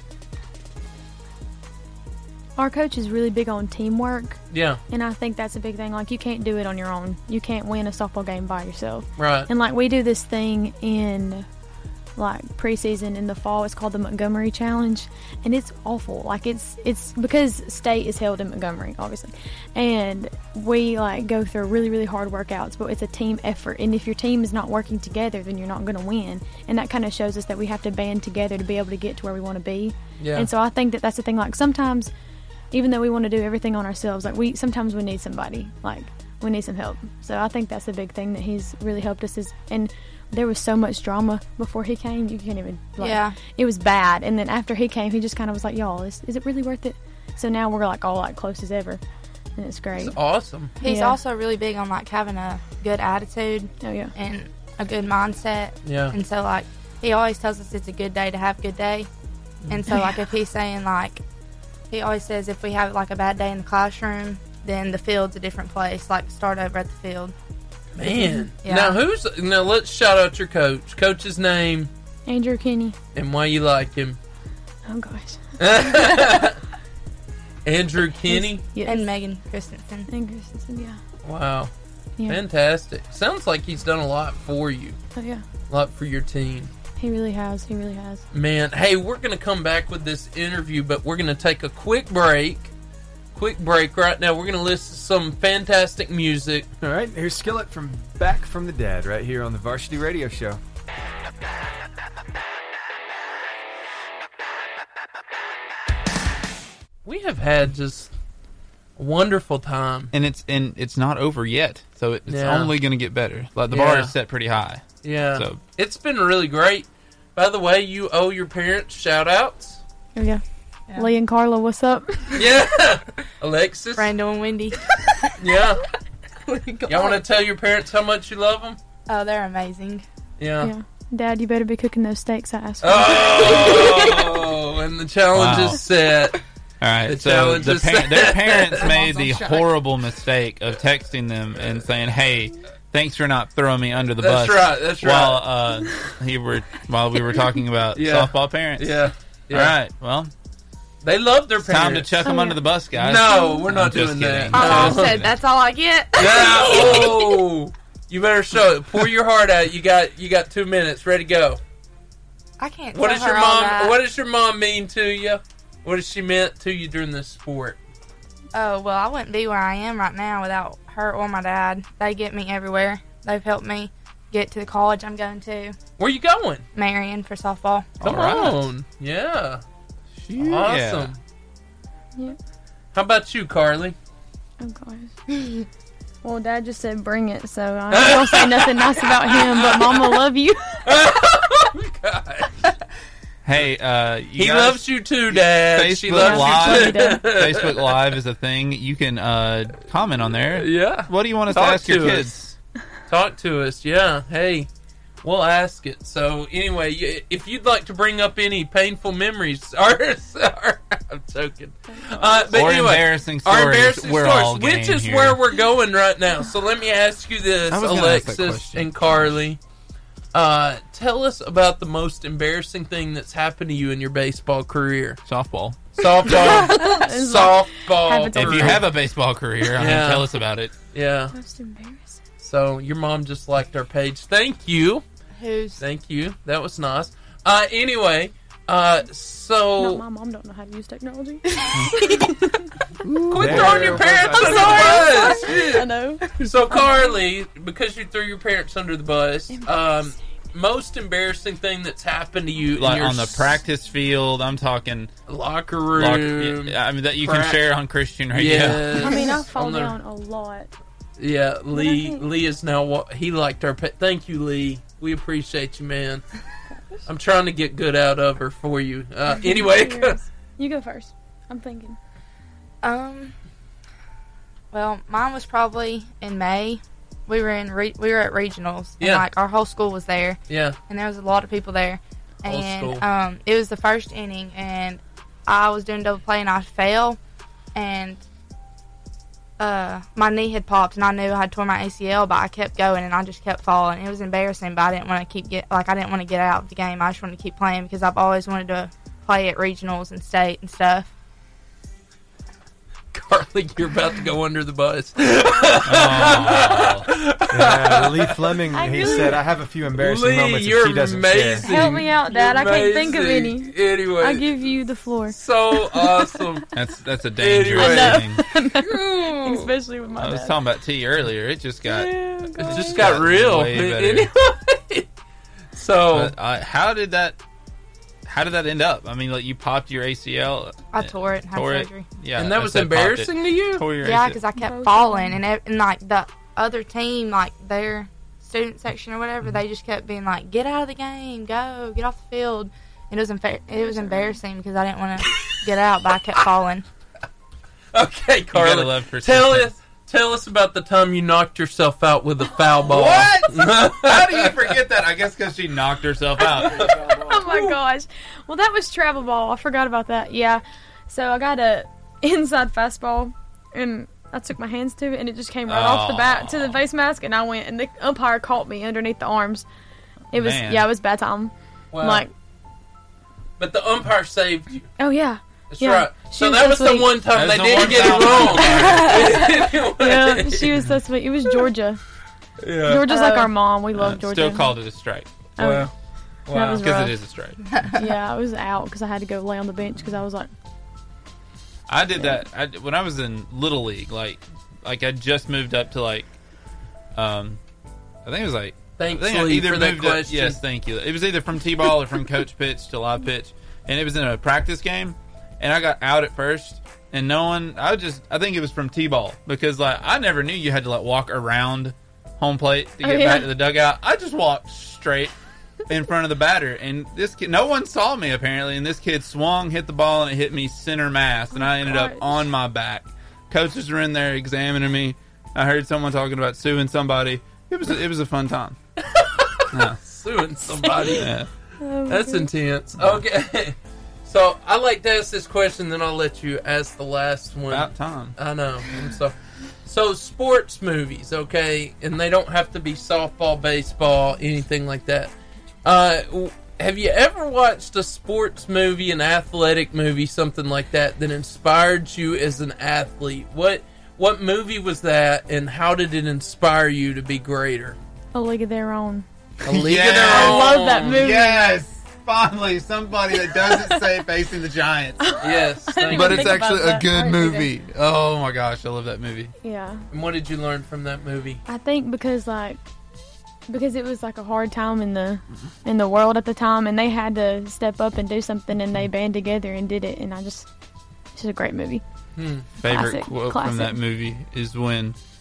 Our coach is really big on teamwork, Yeah, and I think that's a big thing. Like, you can't do it on your own. You can't win a softball game by yourself. right. And like, we do this thing in like preseason in the fall. It's called the Montgomery Challenge, and it's awful. Like, it's it's because state is held in Montgomery, obviously, and we like go through really really hard workouts. But it's a team effort, and if your team is not working together, then you're not going to win. And that kind of shows us that we have to band together to be able to get to where we want to be. Yeah. And so I think that that's the thing. Like sometimes, even though we want to do everything on ourselves, like we sometimes we need somebody. Like we need some help. So I think that's a big thing that he's really helped us is and there was so much drama before he came. You can't even like, Yeah. It was bad, and then after he came, he just kind of was like, "Y'all, is, is it really worth it?" So now we're like all like close as ever, and it's great. It's awesome. He's Yeah. also really big on like having a good attitude Oh yeah, and a good mindset. Yeah. And so like he always tells us it's a good day to have a good day. And so like if he's saying like he always says if we have like a bad day in the classroom, then the field's a different place. Like start over at the field. Man. Yeah. Now who's now let's shout out your coach. Coach's name Andrew Kenny. and why you like him. Oh gosh, Andrew Kenny. yes. And Megan Christensen. And Christensen, yeah, Wow. yeah, Fantastic. Sounds like he's done a lot for you. oh yeah. A lot for your team. He really has. He really has. Man, hey, we're going to come back with this interview, but we're going to take a quick break. Quick break right now. We're going to listen to some fantastic music. All right, here's Skillet from Back from the Dead right here on the Varsity Radio Show. We have had just a wonderful time. and it's and it's not over yet. So it, it's Yeah. only going to get better. Like the bar Yeah. is set pretty high. Yeah. So- It's been really great. By the way, you owe your parents shout outs. Oh yeah. Lee and Carla, what's up? Yeah. Alexis. Randall and Wendy. Yeah. Y'all want to tell your parents how much you love them? Oh, they're amazing. Yeah. yeah. Dad, you better be cooking those steaks I asked for. Oh, and the challenge Wow. is set. All right. The so challenge the is par- set. their parents made on the shot. horrible mistake of texting them and saying, "Hey, thanks for not throwing me under the That's bus." right. That's right. While uh, he were while we were talking about Yeah. softball parents. yeah. yeah. All right. Well, They love their parents. time to chuck them Oh, under yeah. the bus, guys. No, we're not I'm just doing kidding. that. Oh, No. said that's all I get. No. You better show it. Pour your heart out. You got you got two minutes. Ready to go. I can't. What tell does her your all mom that. what does your mom mean to you? What has she meant to you during this sport? Oh, well, I wouldn't be where I am right now without her or my dad. They get me everywhere. They've helped me get to the college I'm going to, Where you going? Marion, for softball. Come All right. on. Yeah. Yeah. Awesome. Yeah. How about you, Carly? Oh gosh. Well, Dad just said bring it, so I won't say nothing nice about him. But Mama, love you. God. Hey, uh, you He guys- loves you too, Dad. she Facebook loves Live. you too. Facebook Live is a thing. You can uh, comment on there. Yeah. What do you want us Talk to ask your to us. kids? talk to us. Yeah, hey, we'll ask it. So anyway, y- if you'd like to bring up any painful memories, or, or I'm joking, uh, but or anyway, embarrassing stories. our embarrassing we're all stories, which game is here. where we're going right now. So let me ask you this, I was gonna ask that Alexis question. and Carly. Uh, tell us about the most embarrassing thing that's happened to you in your baseball career. softball. Softball, It's like- softball. Happens If every- career. you have a baseball career, I mean, Yeah. tell us about it. yeah. Most embarrassing. So your mom just liked our page. Thank you. Who's Thank you. That was nice. Uh, anyway, uh, Not so my mom don't know how to use technology. quit There throwing your was parents a- under the I know. bus. So Carly, because you threw your parents under the bus, um, most embarrassing thing that's happened to you in Like your on the s- practice field, I'm talking. locker Lock, room. yeah, I mean that you Prac- can share on Christian radio. Yes. I mean, I On fall the- down a lot. Yeah, Lee. think- Lee is now. wa- He liked our pet. Thank you, Lee. We appreciate you, man. I'm trying to get good out of her for you. Uh, anyway, you go first. I'm thinking. um? Well, mine was probably in May. We were in re- we were at regionals, and Yeah. like our whole school was there, yeah, and there was a lot of people there. Whole and school. um, it was the first inning, and I was doing double play, and I fell, and uh, my knee had popped, and I knew I had tore my ACL, but I kept going, and I just kept falling. It was embarrassing, but I didn't want to keep get like I didn't want to get out of the game. I just wanted to keep playing because I've always wanted to play at regionals and state and stuff. Carly, you're about to go under the bus. Oh. Yeah, Lee Fleming, I he really- said, I have a few embarrassing Lee, moments you're that she doesn't amazing. share. Help me out, Dad. I can't think of Amazing. any. Anyway, I give you the floor, so awesome. That's that's a dangerous Anyway. I thing. especially with my I was dad. talking about tea earlier. It just got. Oh, It gosh. just got Gotten real. way better. Anyway, so but, uh, how did that? how did that end up? I mean, like you popped your ACL. I tore it. Had Tore it. surgery. Yeah, and that I was said popped it. embarrassing to you. Tore your Yeah, ACL. because I kept Broken. falling, and, ev- and like the other team, like their student section or whatever, they just kept being like, "Get out of the game, go, get off the field." And it was unfair. It was embarrassing because I didn't want to get out, but I kept falling. Okay, Carla. love persistence. tell us tell us about the time you knocked yourself out with a foul ball. What? How do you forget that? I guess because she knocked herself out. oh my gosh. Well, that was travel ball. I forgot about that. Yeah. So I got a inside fastball, and I took my hands to it, and it just came right off the bat to the Oh. face mask, and I went, and the umpire caught me underneath the arms. It was Man. yeah, it was bad time. Wow. I'm like, but the umpire saved you. oh yeah, That's Yeah, right. she So was that so was the sweet. one time That's they the one didn't get time. it wrong. yeah. she was so sweet. It was Georgia. Yeah. Georgia's like Oh. our mom. We love Uh, Georgia. Still called it a strike Oh, Wow. that was because rough. it is a strike. yeah, I was out because I had to go lay on the bench because I was like, I did that I, when I was in little league. Like, like I just moved up to like, um, I think it was like I Thanks, think I Lee, either for that moved up- question. yes, thank you. It was either from T-ball or from coach pitch to live pitch, and it was in a practice game, and I got out at first, and no one. I just I think it was from T-ball because like I never knew you had to like walk around home plate to Oh, get yeah. back to the dugout. I just walked straight. In front of the batter, and this kid, no one saw me apparently. And this kid swung, hit the ball, and it hit me center mass, and I ended up Oh, gosh. on my back. Coaches were in there examining me. I heard someone talking about suing somebody. It was a, it was a fun time. Suing somebody. Yeah. oh, That's goodness. intense. Okay. So I like to ask this question, then I'll let you ask the last one. About time. I know. I'm so so sports movies, okay, and they don't have to be softball, baseball, anything like that. Uh, w- have you ever watched a sports movie, an athletic movie, something like that that inspired you as an athlete? What what movie was that, and how did it inspire you to be greater? a league of their own. A League of Yes. Their I love that Own. movie. Yes, finally somebody that doesn't say facing the Giants, Yes, thank but you. it's Think about actually a that. good I didn't either. movie. Oh my gosh, I love that movie. Yeah. And what did you learn from that movie? I think because like because it was like a hard time in the Mm-hmm. in the world at the time and they had to step up and do something and they Mm-hmm. band together and did it and I just it's just a great movie. Favorite Classic, quote classic. from that movie is when